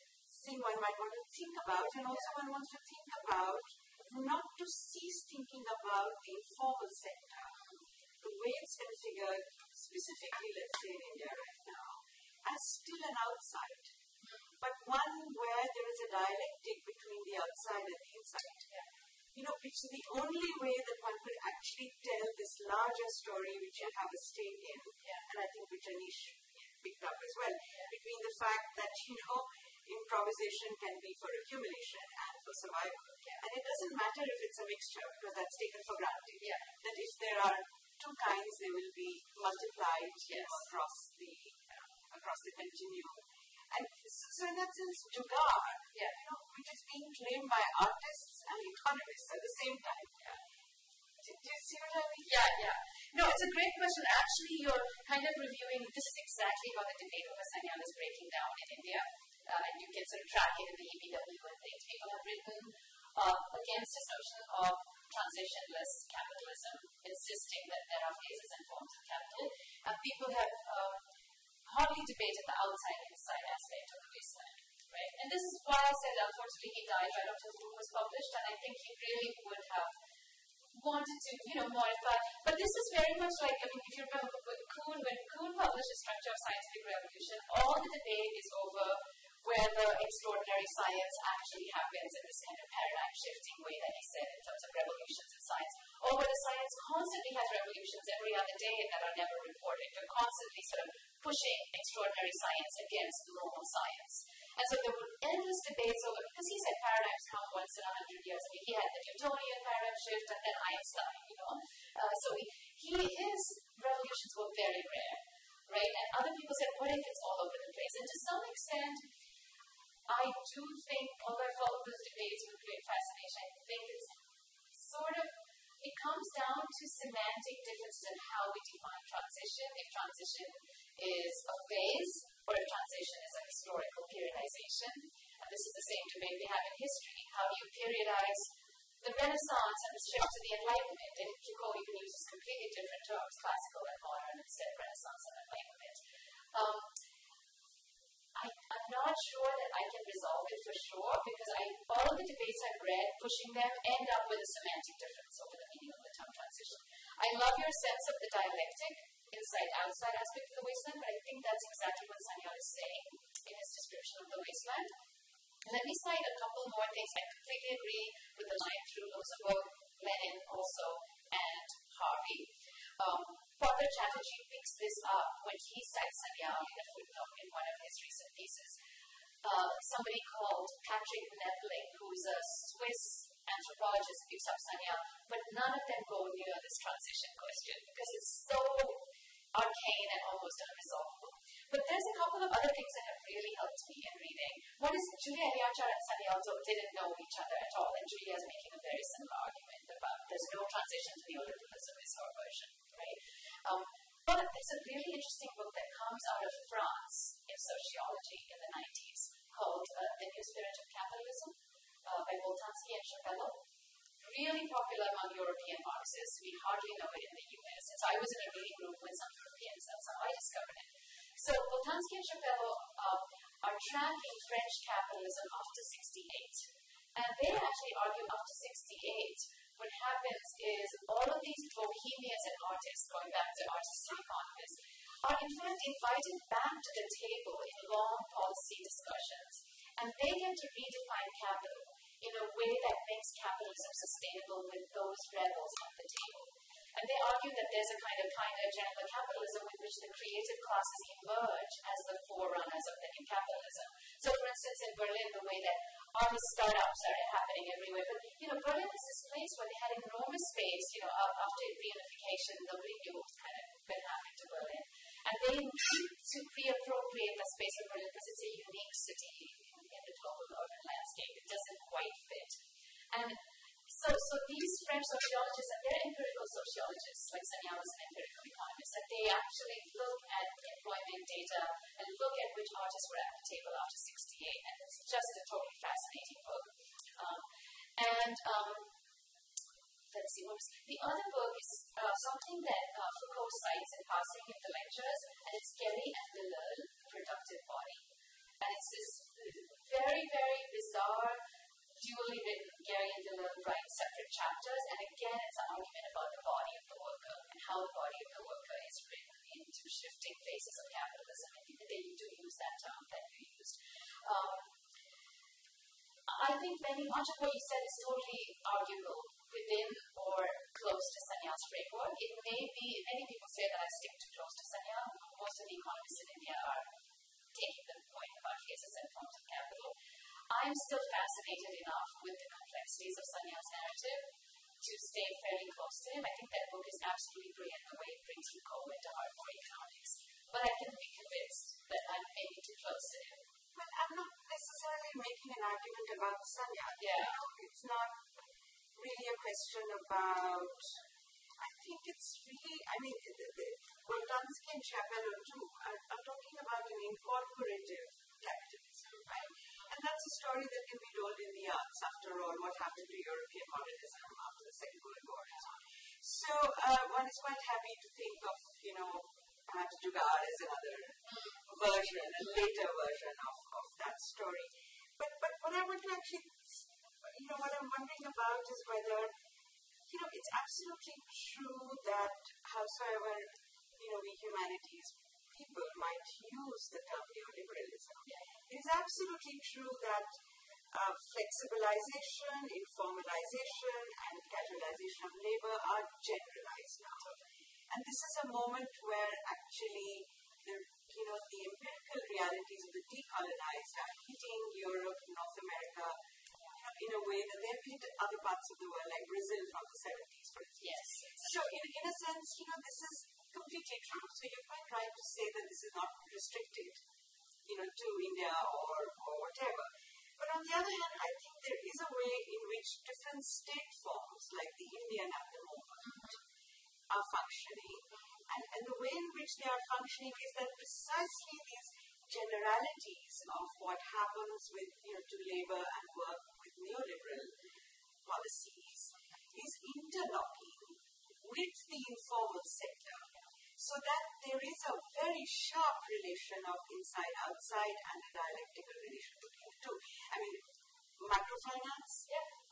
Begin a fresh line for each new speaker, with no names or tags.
thing one might want to think about, and also one wants to think about not to cease thinking about the informal sector, the way it's configured, specifically, let's say in India right now, as still an outside but one where there is a dialectic between the outside and the inside.
Yeah.
You know, which is the only way that one could actually tell this larger story which you have a stake in,
yeah.
and I think which Anish picked up as well, yeah. between the fact that, you know, improvisation can be for accumulation and for survival. And it doesn't matter if it's a mixture, because that's taken for granted.
Yeah.
That if there are two kinds, they will be multiplied
yes.
across the uh, across the continuum. And so in that sense, jugaad,
yeah.
you know, which is being claimed by artists and economists at the same time.
Yeah.
Do, do you see what I mean?
Yeah, yeah. No, it's a great question. Actually, you're kind of reviewing, this is exactly how the debate over Sanyal is breaking down in India. Uh, and you can sort of track it in the EPW and things. People have written uh, against this notion of transitionless capitalism, insisting that there are phases and forms of capital. And people have uh, hardly debated the outside inside aspect of the wasteland. Right? And this is why I said unfortunately he died right after the book was published, and I think he really would have wanted to, you know, modify. But this is very much like, I mean, if you remember Kuhn, when Kuhn published the Structure of Scientific Revolution, all the debate is over whether extraordinary science actually happens in this kind of paradigm shifting way that he said in terms of revolutions in science, or whether science constantly has revolutions every other day that are never reported. You're constantly sort of pushing extraordinary science against normal science. And so there were endless debates over, because he said paradigms come once in a hundred years. I mean, he had the Newtonian paradigm shift and then Einstein, you know. Uh, so he, he, his revolutions were very rare, right? And other people said, what if it's all over the place? And to some extent, I do think, although I follow those debates with great fascination, I think it's sort of, it comes down to semantic differences in how we define transition. If transition is a phase, or if transition is a historical periodization. And this is the same debate we have in history. How do you periodize the Renaissance and the shift to the Enlightenment? And Foucault even uses completely different terms, classical and modern, instead of Renaissance and Enlightenment. Um, I, am not sure that I can resolve it for sure because I, all of the debates I've read pushing them end up with a semantic difference over the meaning of the term transition. I love your sense of the dialectic inside outside aspect of the wasteland, but I think that's exactly what Sanyal is saying in his description of the wasteland. Let me cite a couple more things. I completely agree with the line through Luxemburg, Lenin also, and Harvey. Um, Partha Chatterjee picks this up when he cites Sanyal in a footnote in one of his recent pieces. Uh, somebody called Patrick Neveling, who's a Swiss anthropologist, picks up Sanyal, but none of them go near this transition question because it's so arcane and almost unresolvable. But there's a couple of other things that have really helped me in reading. One is Julia Elyachar and Sanyal didn't know each other at all, and Julia is making a very similar argument about there's no transition to neoliberalism is her version, right? Um, but there's a really interesting book that comes out of France in sociology in the 90s called uh, The New Spirit of Capitalism uh, by Boltanski and Chiapello really popular among European Marxists. We hardly know it in the US. Since I was in a reading group with some Europeans, that's how I discovered it. So Boltanski and Chiapello uh, are tracking French capitalism after 68. And they actually argue after 68, what happens is all of these bohemians and artists, going back to artistic economists, are in fact invited back to the table in long policy discussions. And they get to redefine capital in a way that makes capitalism sustainable with those rebels at the table. And they argue that there's a kind of kind of general capitalism in which the creative classes emerge as the forerunners of the new capitalism. So, for instance, in Berlin, the way that artist startups are happening everywhere. But, you know, Berlin is this place where they had enormous space, you know, after reunification, nobody knew what kind of been happening to Berlin. And they need to reappropriate the space of Berlin because it's a unique city in, in the global urban landscape. It doesn't quite fit. And so, so these French sociologists, and they're empirical sociologists, like Sanyal was an empirical economist, and they actually look at employment data and look at which artists were at the table after 68, and it's just a totally fascinating book. Um, and um, let's see, what was, the other book is uh, something that uh, Foucault cites in passing in the lectures, and it's Guéry and Deleule, Productive Body. And it's this very, very bizarre written Guéry and Deleule write separate chapters, and again, it's an argument about the body of the worker and how the body of the worker is written into shifting phases of capitalism. I think they do use that term that you used. Um, I think many much of what you said is totally arguable within or close to Sanyal's framework. It may be, many people say that I stick too close to Sanyal. Most of the economists in India are taking the point about phases and forms of capital. I'm still fascinated enough with the complexities of Sanyal's narrative to stay fairly close to him. I think that book is absolutely brilliant the way it brings Foucault into hardcore economics. But I can be convinced that I'm maybe too close to him.
Well, I'm not necessarily making an argument about Sanyal.
Yeah.
It's not really a question about. I think it's really, I mean, the, the, Boltanski and Chiapello too are, are talking about an incorporative capitalism, right? And that's a story that can be told in the arts, after all, what happened to European modernism after the Second World War and so on. So uh, one is quite happy to think of, you know, perhaps Jugaad as another version, a later version of, of that story. But, but what I want to actually, you know, what I'm wondering about is whether, you know, it's absolutely true that howsoever, you know, we humanities people might use the term neoliberalism. It is absolutely true that uh, flexibilization, informalization, and casualization of labor are generalized now. And this is a moment where actually the, you know, the empirical realities of the decolonized are hitting Europe, North America, in a way that they've hit other parts of the world, like Brazil from the 70s, for instance.
Yes.
So, in, in a sense, you know, this is completely true. So, you're quite right to say that this is not restricted, you know, to India or, or whatever. But on the other hand, I think there is a way in which different state forms, like the Indian at the moment, are functioning. And, and the way in which they are functioning is that precisely these generalities of what happens with you know, to labor and work with neoliberal policies is interlocking with the informal sector so that there is a very sharp relation of inside outside and a dialectical relation between the two. I mean, microfinance,
yeah.